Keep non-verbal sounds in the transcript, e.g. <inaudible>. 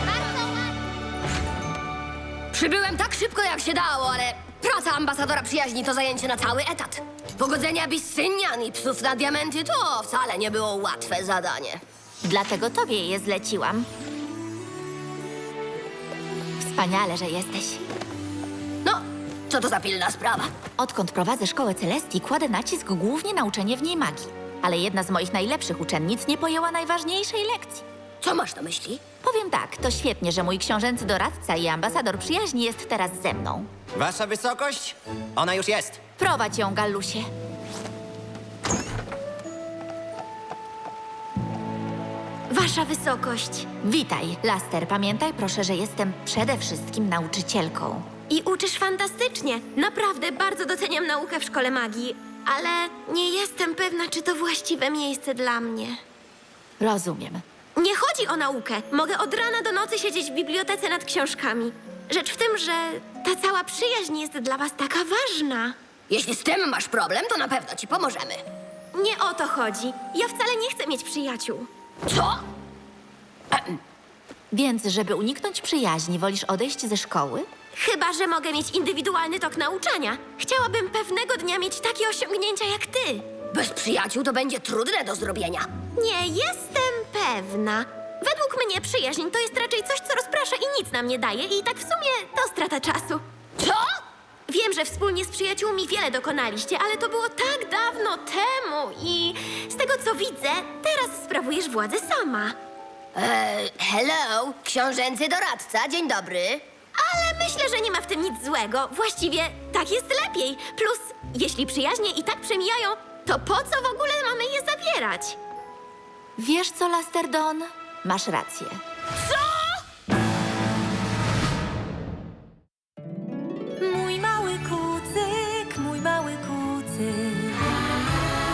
Przybyłem tak szybko, jak się dało, ale praca ambasadora przyjaźni to zajęcie na cały etat. Pogodzenie Abyssinian i psów na diamenty to wcale nie było łatwe zadanie. Dlatego tobie je zleciłam. Wspaniale, że jesteś. No, co to za pilna sprawa? Odkąd prowadzę szkołę Celestii, kładę nacisk głównie na uczenie w niej magii. Ale jedna z moich najlepszych uczennic nie pojęła najważniejszej lekcji. Co masz na myśli? Powiem tak, to świetnie, że mój książęcy doradca i ambasador przyjaźni jest teraz ze mną. Wasza wysokość? Ona już jest. Prowadź ją, Gallusie. Wasza wysokość. Witaj, Laster. Pamiętaj proszę, że jestem przede wszystkim nauczycielką. I uczysz fantastycznie. Naprawdę bardzo doceniam naukę w szkole magii, ale nie jestem pewna, czy to właściwe miejsce dla mnie. Rozumiem. Nie chodzi o naukę. Mogę od rana do nocy siedzieć w bibliotece nad książkami. Rzecz w tym, że ta cała przyjaźń jest dla was taka ważna. Jeśli z tym masz problem, to na pewno ci pomożemy. Nie o to chodzi. Ja wcale nie chcę mieć przyjaciół. Co? <clears throat> Więc, żeby uniknąć przyjaźni, wolisz odejść ze szkoły? Chyba, że mogę mieć indywidualny tok nauczania. Chciałabym pewnego dnia mieć takie osiągnięcia jak ty. Bez przyjaciół to będzie trudne do zrobienia. Nie jestem pewna. Według mnie przyjaźń to jest raczej coś, co rozprasza i nic nam nie daje i tak w sumie to strata czasu. Co? Wiem, że wspólnie z przyjaciółmi wiele dokonaliście, ale to było tak dawno temu i z tego co widzę, teraz sprawujesz władzę sama. Eee, hello, książęcy doradca, dzień dobry. Ale myślę, że nie ma w tym nic złego. Właściwie tak jest lepiej. Plus, jeśli przyjaźnie i tak przemijają, to po co w ogóle mamy je zabierać? Wiesz co, Lasterdon? Masz rację. Mój mały kucyk, mój mały kucyk.